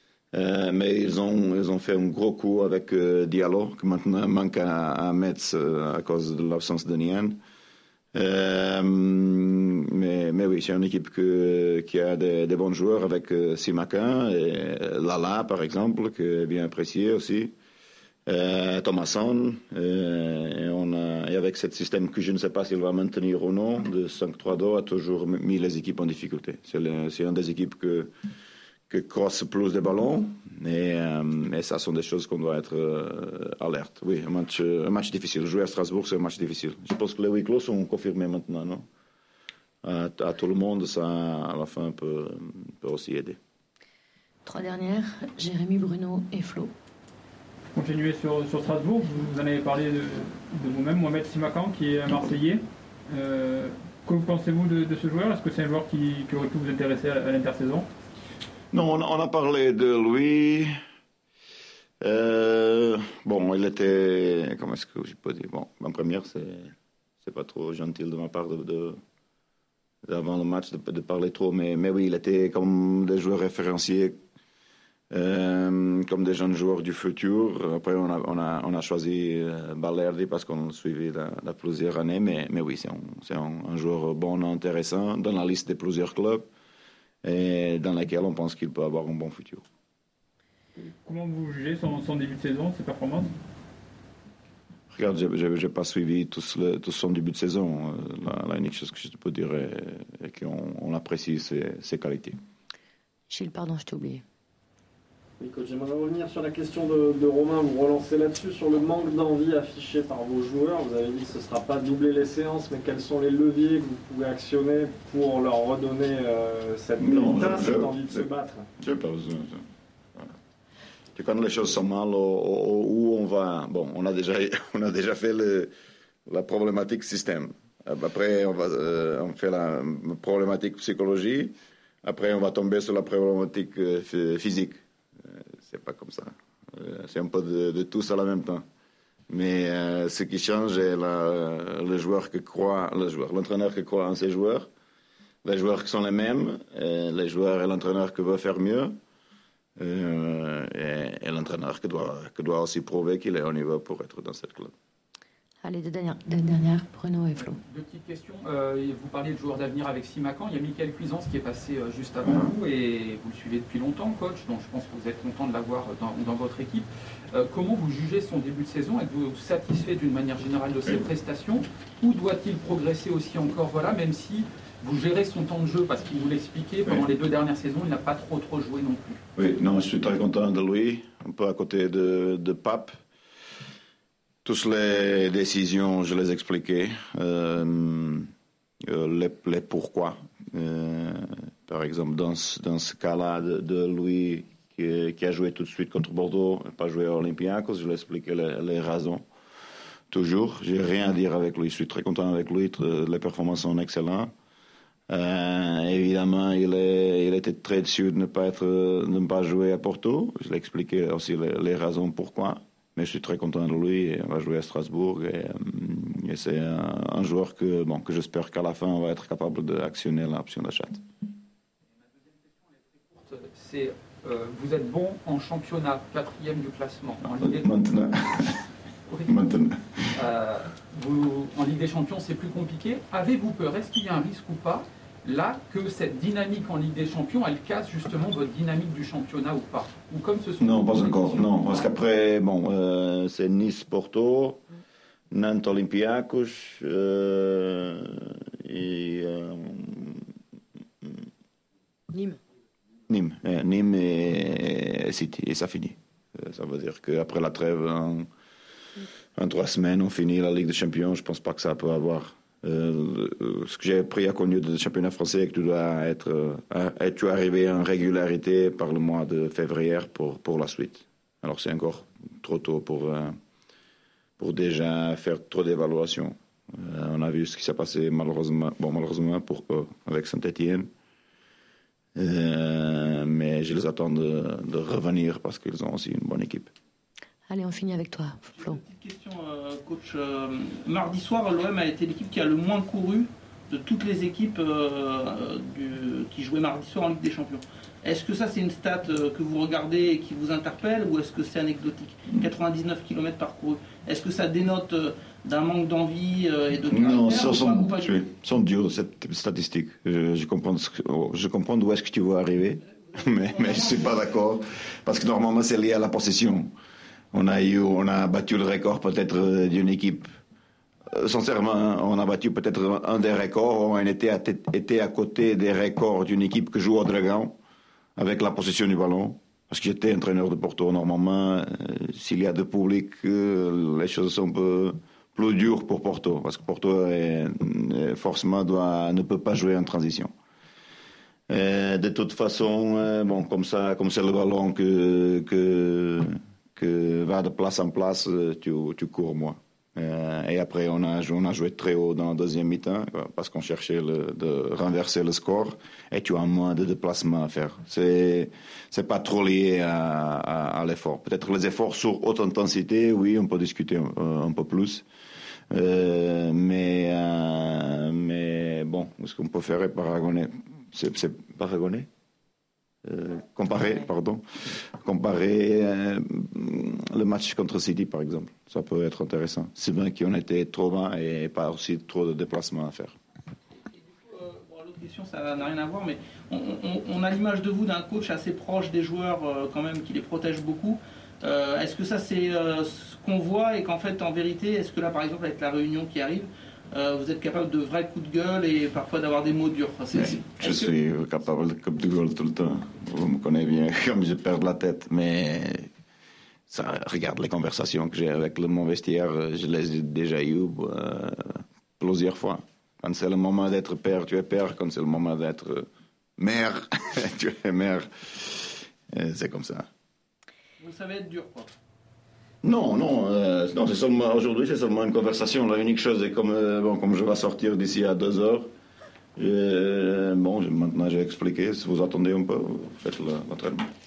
Euh, mais ils ont, ils ont fait un gros coup avec Diallo, qui maintenant manque à, à Metz à cause de l'absence de Nian. Euh, mais, oui, c'est une équipe qui a des, bons joueurs avec euh, Simakin et Lala, par exemple, qui est bien apprécié aussi. Euh, Thomasson. euh, et, avec ce système que je ne sais pas s'il va maintenir ou non, de 5-3-2, a toujours mis les équipes en difficulté. C'est c'est une des équipes que que crosse plus de ballons. Et, euh, et ça sont des choses qu'on doit être euh, alerte. Oui, un match, euh, un match difficile. Jouer à Strasbourg, c'est un match difficile. Je pense que les huis clos sont confirmés maintenant, non? À, à tout le monde, ça, à la fin, peut, peut aussi aider. Trois dernières, Jérémy, Bruno et Flo. Continuez sur, sur Strasbourg, vous en avez parlé de, de vous-même, Mohamed Simakan, qui est un Marseillais. Euh, que pensez-vous de, de ce joueur? Est-ce que c'est un joueur qui, qui aurait pu vous intéresser à, à l'intersaison? Non, on, a parlé de lui. Euh, bon, il était. Comment est-ce que je peux dire? Bon, en première, c'est, c'est pas trop gentil de ma part de, de- avant le match de, parler trop, mais, mais oui, il était comme des joueurs référenciés, euh, comme des jeunes joueurs du futur. Après, on a, on a, on a choisi euh, Balerdi parce qu'on le suivait dans, dans plusieurs années, mais, mais oui, c'est, un, c'est un, un joueur bon, intéressant, dans la liste de plusieurs clubs et dans laquelle on pense qu'il peut avoir un bon futur. Comment vous jugez son, son début de saison, ses performances? Regarde, je n'ai pas suivi tout, le- tout son début de saison. Euh, La, la unique chose que je peux dire est, est qu'on on apprécie ses, ses qualités. Gilles, pardon, je t'ai oublié. Oui, coach, j'aimerais revenir sur la question de, de Romain, vous relancez là-dessus, sur le manque d'envie affiché par vos joueurs. Vous avez dit que ce ne sera pas doubler les séances, mais quels sont les leviers que vous pouvez actionner pour leur redonner euh, cette Non, je- cette envie de se battre? Je pas besoin. Voilà. Que quand les choses sont mal, où on va. Bon, on a déjà, on a déjà fait le, la problématique système. Après, on, va, euh, on fait la problématique psychologie. Après, on va tomber sur la problématique euh, phy- physique. Euh, c'est pas comme ça. Euh, c'est un peu de, tous à la même temps. Mais euh, ce qui change est le joueur que croit, le joueur, l'entraîneur qui croit en ses joueurs, les joueurs qui sont les mêmes, et les joueurs et l'entraîneur qui veut faire mieux, euh, et, et l'entraîneur qui doit, qui doit aussi prouver qu'il est au niveau pour être dans cette club. Allez, deux dernières, deux dernières Bruno et Flo. Deux petites questions. Euh, vous parliez de joueurs d'avenir avec Simacan. Il y a Michael Cuisance qui est passé euh, juste avant vous et vous le suivez depuis longtemps, coach. Donc je pense que vous êtes content de l'avoir dans, dans votre équipe. Euh, comment vous jugez son début de saison? Êtes-vous satisfait d'une manière générale de ses prestations? Ou doit-il progresser aussi encore? Voilà, même si vous gérez son temps de jeu, parce qu'il vous l'expliquait, pendant Oui. les deux dernières saisons, il n'a pas trop trop joué non plus. Oui, non, je suis très content de lui, un peu à côté de, de Pape. Toutes les décisions, je les expliquais, euh, euh, les, pourquoi. Euh, par exemple, dans, ce- cas-là de, lui qui, a joué tout de suite contre Bordeaux, pas joué à Olympiakos, je lui ai expliqué les, raisons. Toujours, j'ai rien à dire avec lui. Je suis très content avec lui. Les performances sont excellentes. Évidemment, il, est, il était très déçu de ne pas, être, de ne pas jouer à Porto. Je l'ai expliqué aussi les raisons pourquoi. Mais je suis très content de lui. On va jouer à Strasbourg. Et, euh, et c'est un, un joueur que, bon, que j'espère qu'à la fin, on va être capable d'actionner l'option d'achat. C'est euh, vous êtes bon en championnat, quatrième du classement. En Ligue des, Maintenant. Oui. Maintenant. Euh, vous- en Ligue des Champions, c'est plus compliqué. Avez-vous peur? Est-ce qu'il y a un risque ou pas? Là que cette dynamique en Ligue des Champions, elle casse justement votre dynamique du championnat ou pas Ou comme ce sont Non, pas encore. Non, parce qu'après, bon, euh, c'est Nice-Porto, Nantes-Olympiakos, euh, et euh, Nîmes. Nîmes, Nîmes et, et City, et ça finit. Ça veut dire qu'après la trêve, en, en trois semaines, on finit la Ligue des Champions. Je pense pas que ça peut avoir euh, ce que j'ai appris à connu de championnat français, que tu dois être, euh, tu arrivé en régularité par le mois de février pour, pour la suite. Alors c'est encore trop tôt pour, euh, pour déjà faire trop d'évaluation. on a vu ce qui s'est passé malheureusement, bon, malheureusement avec Saint-Etienne. mais je les attends de revenir parce qu'ils ont aussi une bonne équipe. Allez, on finit avec toi, Flo. Petite question, euh, coach. Euh, mardi soir, l'OM a été l'équipe qui a le moins couru de toutes les équipes euh, qui jouaient mardi soir en Ligue des Champions. Est-ce que ça, c'est une stat que vous regardez et qui vous interpelle ou est-ce que c'est anecdotique? 99 km parcourus. Est-ce que ça dénote d'un manque d'envie et de Non, ce sont, sont dures, cette statistique. Je, comprends, je comprends d'où est-ce que tu veux arriver, mais, mais je ne suis pas d'accord. Parce que normalement, c'est lié à la possession on a battu le record peut-être euh, d'une équipe. Euh, sincèrement, hein, on a battu peut-être un des records. On était à, côté des records d'une équipe que joue au Dragon avec la possession du ballon. Parce que j'étais entraîneur de Porto. Normalement, euh, s'il y a de public, les choses sont un peu plus dures pour Porto. Parce que Porto, forcément, ne peut pas jouer en transition. de toute façon, bon, comme ça, comme c'est le ballon que va de place en place, euh, tu, cours moins. Euh, et après, on a, joué très haut dans la deuxième mi-temps parce qu'on cherchait de renverser le score et tu as moins de déplacements à faire. C'est, c'est pas trop lié à, l'effort. Peut-être les efforts sur haute intensité, oui, on peut discuter un, un peu plus. Euh, mais, euh, mais bon, ce qu'on peut faire est paragonner. C'est, c'est paragonner? Euh, comparer, pardon, comparer euh, le match contre City, par exemple. Ça peut être intéressant. C'est bien qu'on était trop bas et pas aussi trop de déplacements à faire. Euh, l'autre question, ça n'a rien à voir, mais on, a l'image de vous d'un coach assez proche des joueurs, quand même, qui les protège beaucoup. est-ce que ça, c'est ce qu'on voit et qu'en fait, en vérité, est-ce que là, par exemple, avec la réunion qui arrive, euh, vous êtes capable de vrais coups de gueule et parfois d'avoir des mots durs. je suis capable de coups de gueule tout le temps. Vous me connaissez bien, comme je perds la tête. Mais ça, regarde les conversations que j'ai avec le, mon vestiaire, je les ai déjà eues euh, plusieurs fois. Quand c'est le moment d'être père, tu es père. Quand c'est le moment d'être mère, tu es mère. C'est comme ça. Vous savez être dur, quoi. Non, non, euh, non c'est seulement aujourd'hui, c'est seulement une conversation. La unique chose est comme, euh, bon, comme je vais sortir d'ici à deux heures. Euh, bon, maintenant j'ai expliqué. Si vous attendez un peu, faites l'entraînement.